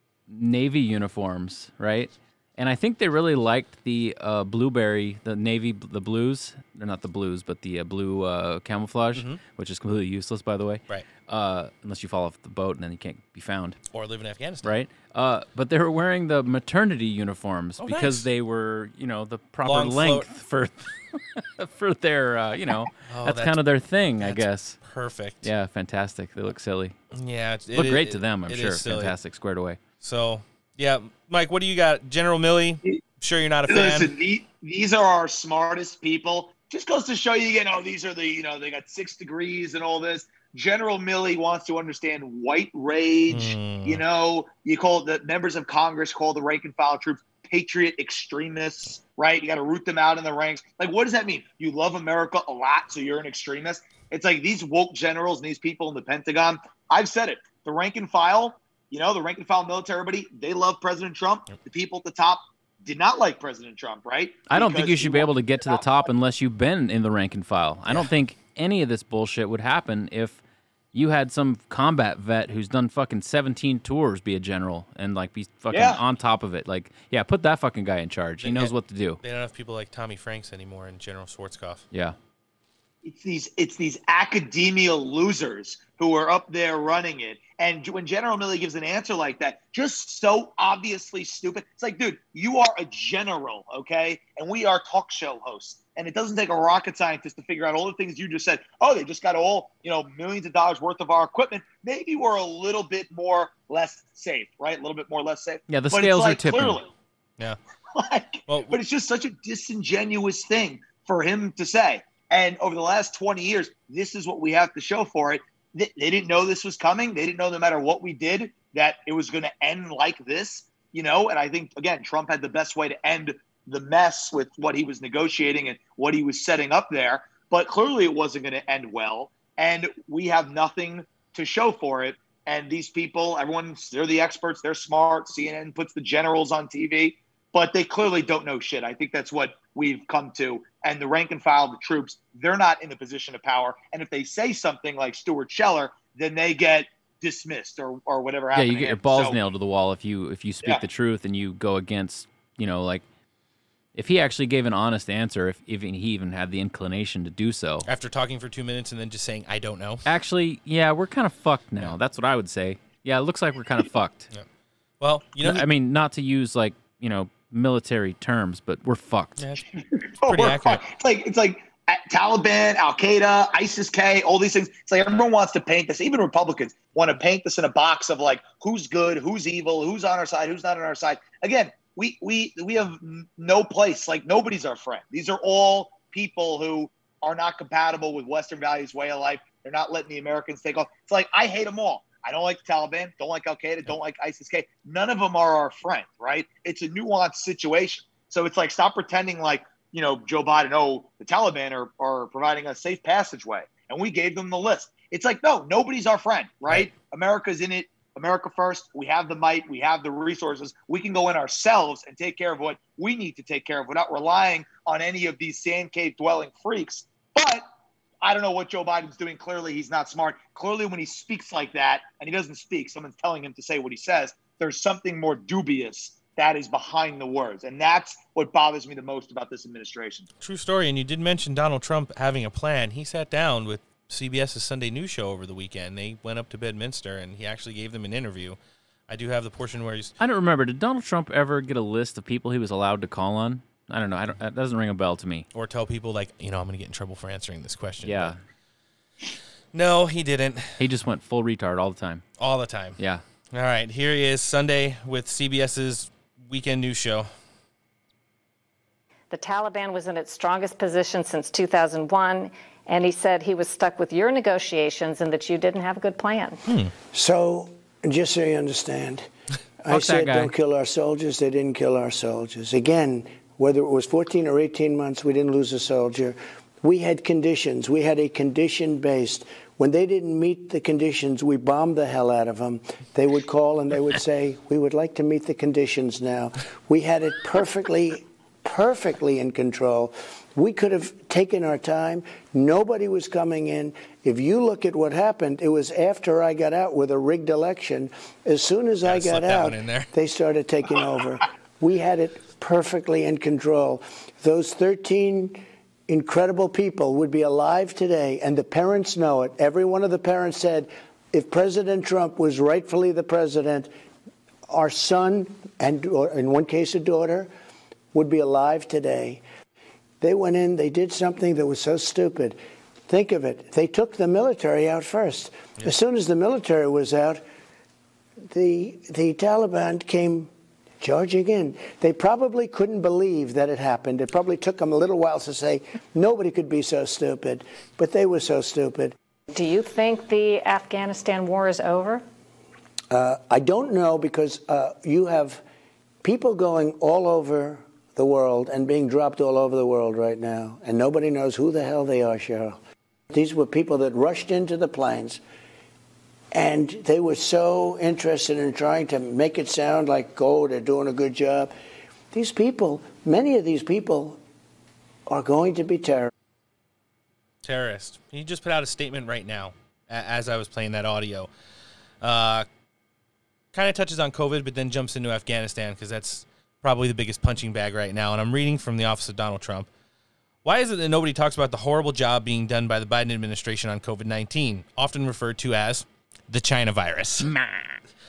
navy uniforms, right? And I think they really liked the uh, blueberry, the navy, the blues. They're not the blues, but the uh, blue uh, camouflage, which is completely useless, by the way. Mm-hmm. Right. Uh, unless you fall off the boat and then you can't be found. Or live in Afghanistan. Right. Uh, but they were wearing the maternity uniforms Oh, because nice. they were, you know, the proper Long float. length for for their, uh, you know, Oh, that's, that's- kind of their thing, I guess. Perfect. Yeah, fantastic. They look silly. Yeah. It, Look it- great it- to them, I'm sure. Fantastic, squared away. So yeah, Mike, what do you got? General Milley. Sure, you're not a fan. Listen, the, these are our smartest people. Just goes to show you, you know, these are the, you know, they got six degrees and all this. General Milley wants to understand white rage. Mm. You know, you call the members of Congress call the rank and file troops patriot extremists, right? You got to root them out in the ranks. Like, what does that mean? You love America a lot, so you're an extremist. It's like these woke generals and these people in the Pentagon. I've said it. The rank and file, you know, the rank and file military, everybody, they love President Trump. The people at the top did not like President Trump, right? I don't think you should be able to get to the top unless you've been in the rank and file. I don't think any of this bullshit would happen if you had some combat vet who's done fucking 17 tours be a general and like be fucking Yeah. on top of it. Like, yeah, put that fucking guy in charge. He They- knows what to do. They don't have people like Tommy Franks anymore and General Schwarzkopf. Yeah. It's these it's these academia losers who are up there running it. And when General Milley gives an answer like that, just so obviously stupid, it's like, dude, you are a general, okay? And we are talk show hosts. And it doesn't take a rocket scientist to figure out all the things you just said. Oh, they just got all, you know, millions of dollars worth of our equipment. Maybe we're a little bit more less safe, right? A little bit more less safe. Yeah, the But it's scales are like, tipping. Clearly, Yeah. like, Well, but it's just such a disingenuous thing for him to say. And over the last 20 years, this is what we have to show for it. They, they didn't know this was coming. They didn't know no matter what we did that it was going to end like this, you know. And I think again, Trump had the best way to end the mess with what he was negotiating and what he was setting up there. But clearly, it wasn't going to end well. And we have nothing to show for it. And these people, everyone's they're the experts. They're smart. CNN puts the generals on TV but they clearly don't know shit. I think that's what we've come to. And the rank and file, of the troops, they're not in a position of power. And if they say something like Stuart Scheller, then they get dismissed or, or whatever Yeah, you to get your balls So- nailed to the wall if you if you speak Yeah. the truth and you go against, you know, like if he actually gave an honest answer, if even he even had the inclination to do so. After talking for two minutes and then just saying I don't know. Actually, yeah, we're kind of fucked now. That's what I would say. Yeah, it looks like we're kind of fucked. Well, you know, I mean, not to use like you know military terms, but we're fucked. Yeah, it's Oh, pretty we're accurate. fine. It's like it's like uh, Taliban, Al Qaeda, ISIS K, all these things. It's like everyone wants to paint this. Even Republicans want to paint this in a box of like who's good, who's evil, who's on our side, who's not on our side. Again, we we we have no place. Like nobody's our friend. These are all people who are not compatible with Western values, way of life. They're not letting the Americans take off. It's like I hate them all. I don't like the Taliban, don't like Al Qaeda, don't like ISIS K. None of them are our friend, right? It's a nuanced situation. So it's like stop pretending like you know Joe Biden. Oh, the Taliban are are providing a safe passageway, and we gave them the list. It's like no, nobody's our friend, right? America's in it. America first. We have the might. We have the resources. We can go in ourselves and take care of what we need to take care of without relying on any of these sand cave dwelling freaks. But I don't know what Joe Biden's doing. Clearly, he's not smart. Clearly, when he speaks like that, and he doesn't speak, someone's telling him to say what he says. There's something more dubious that is behind the words, and that's what bothers me the most about this administration. True story. And you did mention Donald Trump having a plan. He sat down with CBS's Sunday News Show over the weekend. They went up to Bedminster and he actually gave them an interview. I do have the portion where he's I don't remember. Did Donald Trump ever get a list of people he was allowed to call on? I don't know. I don't, that doesn't ring a bell to me. or tell people like, you know, I'm going to get in trouble for answering this question. Yeah, But no, he didn't. he just went full retard all the time. All the time. Yeah. All right, here he is Sunday with CBS's weekend news show. The Taliban was in its strongest position since 2001, and he said he was stuck with your negotiations and that you didn't have a good plan. Hmm. So, just so you understand, I said don't kill our soldiers. They didn't kill our soldiers. Again, whether it was 14 or 18 months, we didn't lose a soldier. We had conditions. We had a condition based. When they didn't meet the conditions, we bombed the hell out of them. They would call and they would say, We would like to meet the conditions now. We had it perfectly, perfectly in control. We could have taken our time. Nobody was coming in. If you look at what happened, it was after I got out with a rigged election. As soon as I Gotta got out, they started taking over. We had it perfectly in control. Those 13 incredible people would be alive today, and the parents know it. Every one of the parents said, if President Trump was rightfully the president, our son, and or in one case a daughter, would be alive today. They went in, they did something that was so stupid. Think of it. They took the military out first. As soon as the military was out, the the Taliban came charging in. They probably couldn't believe that it happened. It probably took them a little while to say nobody could be so stupid, but they were so stupid. Do you think the Afghanistan war is over? Uh, I don't know because uh, you have people going all over the world and being dropped all over the world right now, and nobody knows who the hell they are, Cheryl. These were people that rushed into the planes, and they were so interested in trying to make it sound like, oh, they're doing a good job. These people, many of these people, are going to be terrorists. terrorist. He just put out a statement right now as I was playing that audio. Uh, kind of touches on COVID, but then jumps into Afghanistan because that's probably the biggest punching bag right now. And I'm reading from the office of Donald Trump. Why is it that nobody talks about the horrible job being done by the Biden administration on COVID 19, often referred to as the China virus?